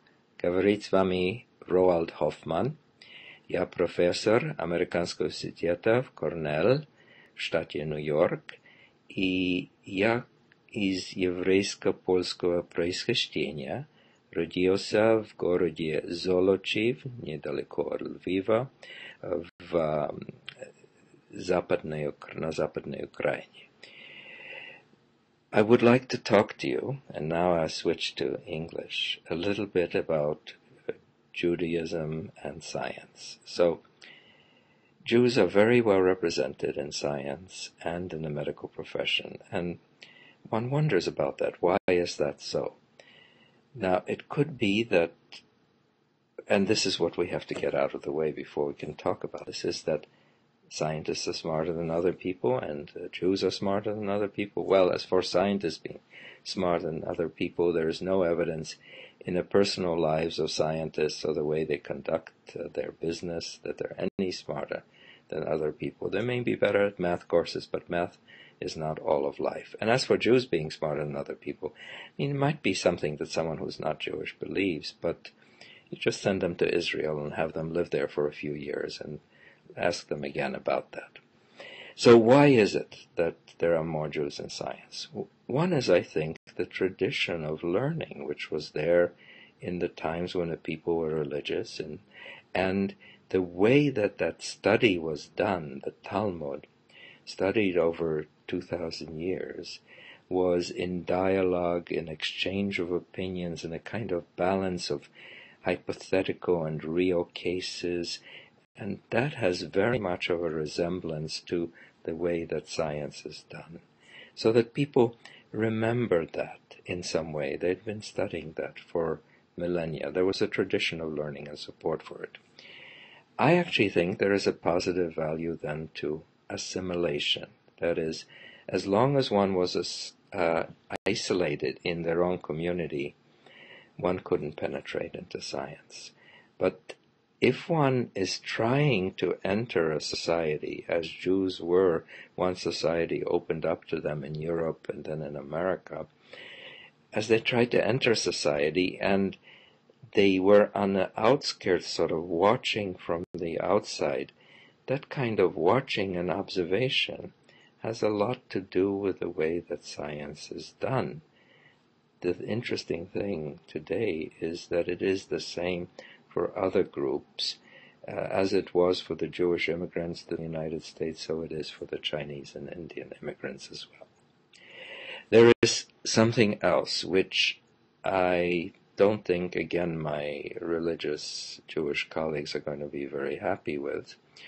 говорит с вами Роалд Хоффман. Я профессор Американского университета в Корнелл штате Нью-Йорк, и я из еврейско-польского происхождения, родился в городе Золочив, недалеко от Львива, в западной, на западной Украине. I would like to talk to you, and now I switch to English, a little bit about uh, Judaism and science. So, Jews are very well represented in science and in the medical profession, and one wonders about that. Why is that so? Now, it could be that, and this is what we have to get out of the way before we can talk about this, is that scientists are smarter than other people and uh, Jews are smarter than other people. Well, as for scientists being smarter than other people, there is no evidence in the personal lives of scientists or the way they conduct uh, their business that they're any smarter than other people. They may be better at math courses, but math is not all of life. And as for Jews being smarter than other people, I mean, it might be something that someone who's not Jewish believes, but you just send them to Israel and have them live there for a few years and ask them again about that. So why is it that there are more Jews in science? One is, I think, the tradition of learning, which was there in the times when the people were religious, and and the way that that study was done, the Talmud, studied over two thousand years, was in dialogue, in exchange of opinions, in a kind of balance of hypothetical and real cases, and that has very much of a resemblance to the way that science is done. So that people remember that in some way. They'd been studying that for millennia. There was a tradition of learning and support for it. I actually think there is a positive value then to assimilation. That is, as long as one was uh, isolated in their own community, one couldn't penetrate into science. But if one is trying to enter a society, as Jews were once society opened up to them in Europe and then in America, as they tried to enter society and they were on the outskirts, sort of watching from the outside, that kind of watching and observation has a lot to do with the way that science is done. The interesting thing today is that it is the same for other groups, uh, as it was for the Jewish immigrants to the United States, so it is for the Chinese and Indian immigrants as well. There is something else which I don't think, again, my religious Jewish colleagues are going to be very happy with.